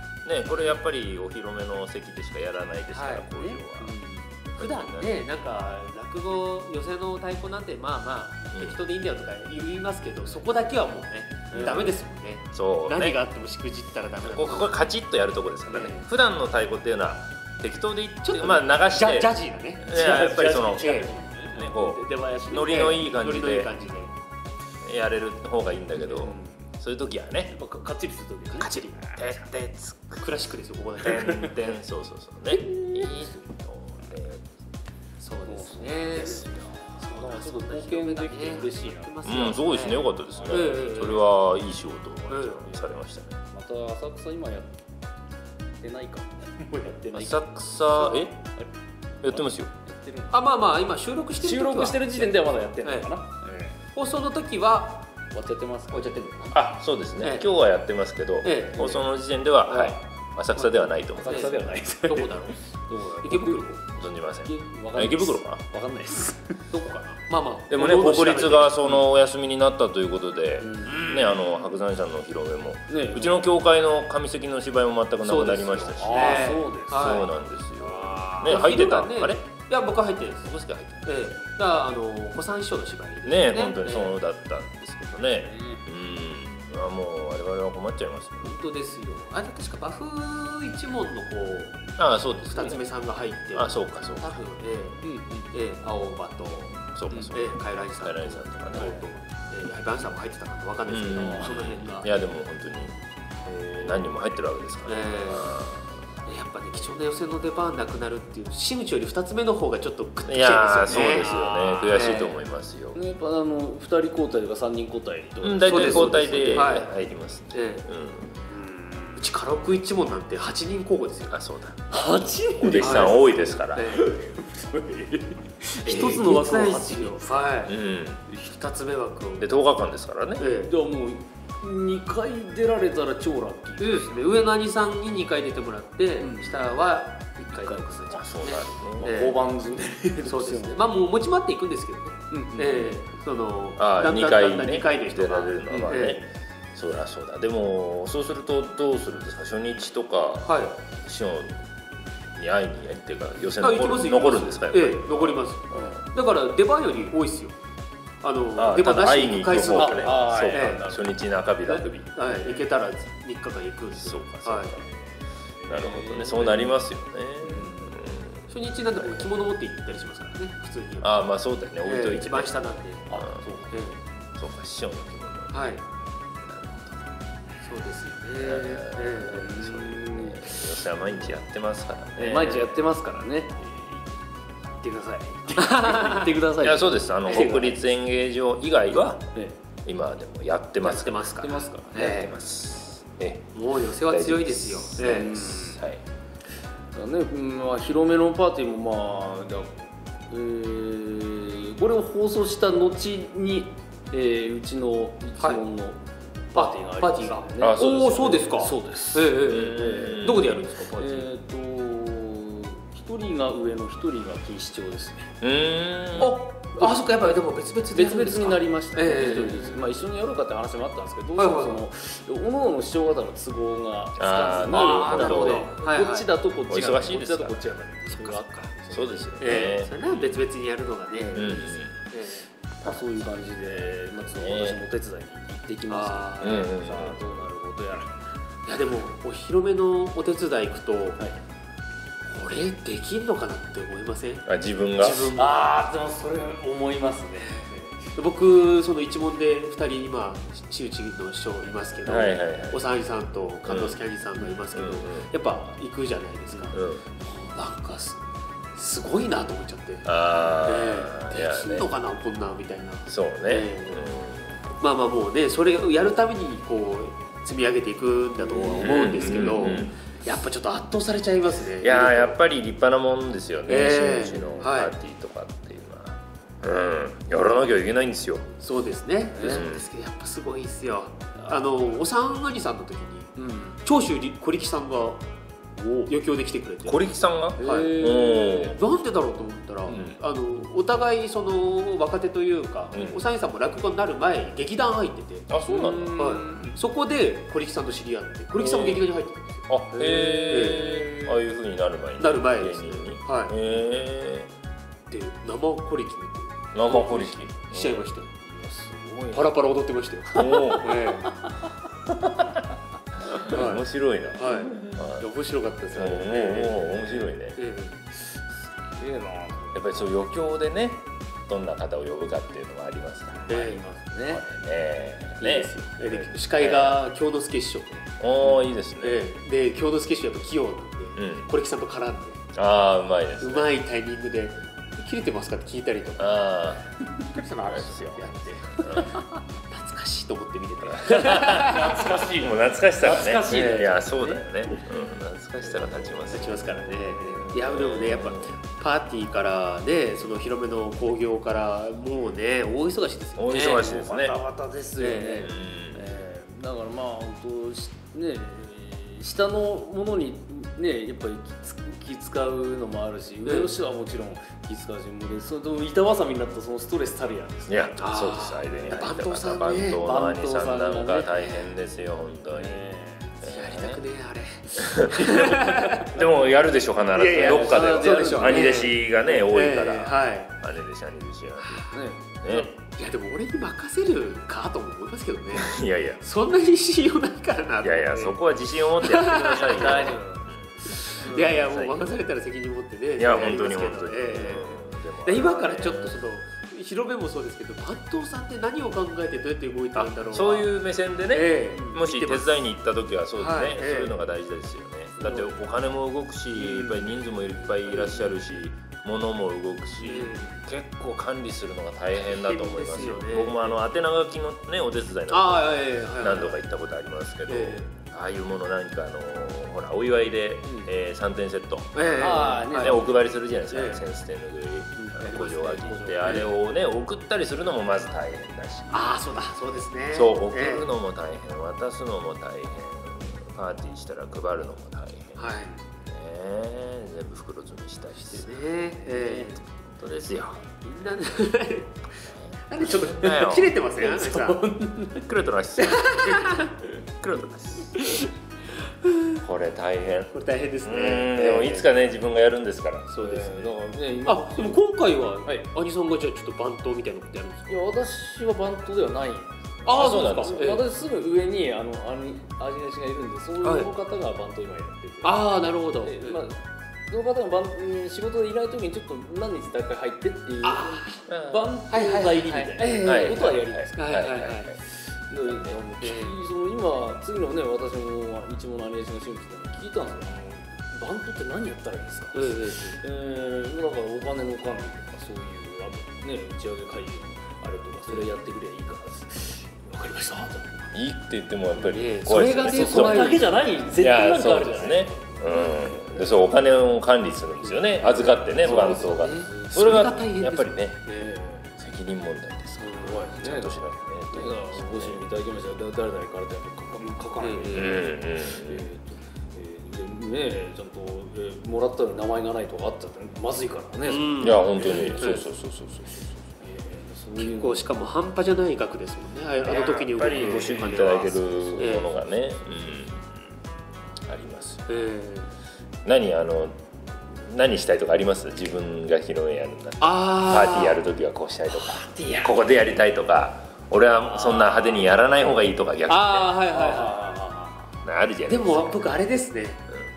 ねこれやっぱりお披露目の席でしかやらないですから、はいこういうのは、普段ねなんか落語寄席の太鼓なんてまあまあ適当でいいんだよとか言いますけどそこだけはもうね、うんダメですもんねそう何ねがあってもしくじったらダメだこここれカチッとやるとこですからね、ね普段の太鼓っていうのは適当でいちょっとまあ流ジしャてジャジーだねいややっぱりそのジャジーねこう出囃子ノリのいい感じでノリのいい感じでやれる方がいいんだけど、うんそういう時はねやっぱかっちりする時にねカチリ「てってつクラシックですよここだけてんてん」そうそうそうねいいのそうですねですよだからちょっと貢献できて嬉しいなやってますようんそうですねよかったですね、うんそれはいい仕事をされましたね、また浅草今やってないか もうやってないか浅草えやってますよやってるのあまあまあ今収録してる時収は録してる時点ではまだやってないのかな、え放送の時はえ終わっちゃってますか終わっちゃってるのかなあそうですね、ええ今日はやってますけど、ええ放送の時点では、ええはい浅草ではないと思う浅草ではないですどこどだろうこだ池袋存じませんわかんなあい池です袋かなわかんないですどこかなまあまあでもねどう調国べて立がそのお休みになったということで、んねあの白山さんのお披露目も、ねうちの教会の上関の芝居も全くなくなりましたしああそうですはいそうなんですよあね入ってた、ねあれいや僕は入ってるんです僕しか入ってないええだからあの小さん師匠の芝居ですね本当にええそうだったんですけどね、ーうんあもう我々は困っちゃいますよ本当ですよあれ確か馬風一門のこうああそうですね二つ目さんが入ってあそうかそうか多分えうんうんえええ青葉とそうかそうか、ええ海来さん海来さんとかねええ八重番さんも入ってたかなわかんないですけどうんその辺がいやでも本当に、えー何人も入ってるわけですからね、ええやっぱね貴重な寄せの出番なくなるっていう真打ちより二つ目の方がちょっとグッときいちゃやいーますそうよねですよねええ悔しいと思いますよ、ねやっぱあの2人交代とか3人交代とかうん、大そうで体す交代そうでですはい入ります、ええううちカラオケ一門なんて八人候補ですよん、あそうだ8お人弟子さん多いですから、え え一つの枠をええ八人はういん二つ目枠をで10日間ですからね、ええじゃあもう2回出られたら超ラッキーそうですね上の兄さんに2回出てもらって、うん下は1回告するあそうなるね、ええ交番順でそうですねまあもう持ち回っていくんですけどね、うんええそのあだあん2だん回だんだんね二回の人出らがれるのはね、えそりゃそうだでもそうするとどうするんですか初日とかはい師匠に会いにっていうか予選あ行残きまする行きま残るんですかやっぱり、ええ残りますだから出番より多いですよあのあ出番ただなし会いにに行く行く回数が方かねああそうえか、初日中日ラグビーはい、行けたら3日間行くんでそうかそうか、はい、なるほどねそうなりますよね、初日なんて僕着物持って行ったりしますからね普通にああまあそうだよね置いといて、ええ一番下なんで、あそうかえそうか師匠の着物えはいそうですよね、ええそういうね寄せは毎日やってますからね、毎日やってますからね行ってください行ってくださいいやそうですあのええ国立演芸場以外はね今でもやってまやっすてからますかやってらますからねやってえますええもう寄せは強いですよえええはいだね、うんまあ、広めのパーティーもまあだ、えーこれを放送した後に、えーうちの一門のパーティーがありますパーティーがあおおそそううでですすかかそうです、えええええうんえどこでやるんですかえパーティーーと1人が上の1人が錦糸町ですねうーんああそっかやっぱりでも別々でや別るんです々かになりましたね、ええ一人ずつまあ、一緒にやろうかって話もあったんですけど、はいはいどうしてもそのおのおの師匠方の都合がつかずにあーなるほどはいはいこっちだとこっちがお忙しいですからこっちだとこっちそっがかなそっいかそうですよね、ええそれなら別々にやるのがね、ええうんえまあ、そういう感じで、まあ、そのええ私もお手伝いに行ってきえました、あうあんうんさあどうなることやら、はいやでもお披露目のお手伝い行くとこれできんのかなって思いませんあ自分が自分もああでもそれ思いますね僕その一問で2人今周知の師匠いますけど、はいはいはいおさはぎさんと神之助兄さんがいますけど、うんうんやっぱ行くじゃないですか、うんなんかすすごいなと思っちゃって、ああ、ええできんのいやねかなこんなんみたいなそうね、えまあまあもうねそれをやるためにこう積み上げていくんだとは思うんですけど、うんうんうんうんやっぱちょっと圧倒されちゃいますねいやーやっっぱり立派なもんですよね、ええ真打ちのパーティーとかっていうのは、うんやらなきゃいけないんですよそうですね、うんそうですけどやっぱすごいですよあのおさん兄さんの時にうん長州力小力さんが余興で来てくれて小力さんが、はいえーなんでだろうと思ったら、んあのお互いその若手というか、うんおさんさんも落語家になる前劇団入っててあそうなんだうんはいそこで小力さんと知り合って小力さんも劇団に入ってたんですよあへえああいう風になる前になる前です芸ね人にへはえいで生小力見て生ポリシしちゃいましたよすごいパラパラ踊ってましたよたおお ええはい面白いなはいはいいや面白かったですおねお面白いえねえええなやっぱりそう余興でねどんな方を呼ぶかっていうのもありますからねええねえいいですよええで司会が京之助師匠で、おおいいですね、ええで京之助師匠やっぱ器用なんで、うん小力さんと絡んでああうまいですうねまいタイミングで「切れてますか?」って聞いたりとかあそのあああれれですよやって懐かしいと思って見てた懐かしいもう懐かしさがね懐かしいねいやそうだよね、うん、懐かしさが立ちます立ちますからねいやでもねやっぱパーティーからねその広めの興行からもうね大忙しですよね大忙しいですねわたわたですよね、えうんえーだからまあ本当しねえー下のものにねやっぱり気つ気使うのもあるし上の人はもちろん気使うし、もうねそれとも板挟みになったそのストレスたるやんですいやあーそうです間に入った番頭さんね番頭の番兄さんなん頭さんがかね大変ですよ本当に、ねやりたくねえあれでもやるでしょ必ずいやいやどっかではそうでしょうね兄弟子がね多いから、ええは兄弟子兄弟子ねはねいいやでも俺に任せるかとも思いますけどねいやいやそんなに信用ないからないやいやそこは自信を持ってやってくださいよ大丈夫いやいやもう任されたら責任持ってねいやり本当ますにけど本当に、ええうんで今からちょっとその広めもそうですけど番頭さんって何を考えてどうやって動いてるんだろうあそういうう目線でね、えもし手伝いに行った時はそうですね、はいそういうのが大事ですよね、だってお金も動くし、やっぱり人数もいっぱいいらっしゃるし物も動くし、結構管理するのが大変だと思いますよ大変ですよね僕もあの宛名書きのねお手伝いのああええはい何度か行ったことありますけど、えああいうものなんかあのほらお祝いで、んえ3点セット、ええああねね、お配りするじゃないですか、ええセンス手ぬぐいんあの五条秋っええてあれをね送ったりするのもまず大変だし、ああそうだそうですねそう送ええるのも大変渡すのも大変パーティーしたら配るのも大変、ねはいえ全部袋詰めしたりしてねええ本当ですよみんななんでちょっ と切れてませんあのさん黒とな し黒となしこれ大変うこれ大変ですねーんでもいつかね自分がやるんですからそうですね、だからね今あでも今回ははい兄さんがじゃあちょっと番頭みたいなことやるんですかいや私はバントではないんですああそうなんですよええ私すぐ上にあの兄味弟子がいるんでそういうはい方がバント今やってて、ああなるほどでまあ、その方がバンうん仕事でいない時にちょっと何日大会入ってっていうあバントの代理みたはいいはいなははいいことはやりたいですあはいはいはいででその今次のね私も一問のアニメーションの新規で聞いたんですよあのバントって何やったらいいんですか、うんうんえー、だからお金の管理とかそういうあのね打ち上げ会議のあれとかそれやってくればいいからわかりましたと思っていいって言ってもやっぱねりえ怖いですよねそそれがねうれだけじゃない絶対いやなんかあそうるじでゃなすいねうんでそうお金を管理するんですよね預かってね番頭がそそれれがが大変ですやっぱりねええ責任問題ですか怖いらねちゃんとしないごとね指名いただきました。だ誰々からでも書か書かないように。うんえーとえーでねえちゃんと、えーもらったのに名前がないとかあったらまずいからね。うんんいや本当にええそうそうそうそうえーそういう結構しかも半端じゃない額ですもんねああの時にやっ動ぱくりご主人いただけるものがねうんありますええ何あの何したいとかあります自分が披露宴やるんだったらパあーティーやるとときはこうしたいとかここでやりたいとか俺はそんな派手にやらない方がいいとか逆にああはいはいはああるじゃいなでいですかも僕あれですね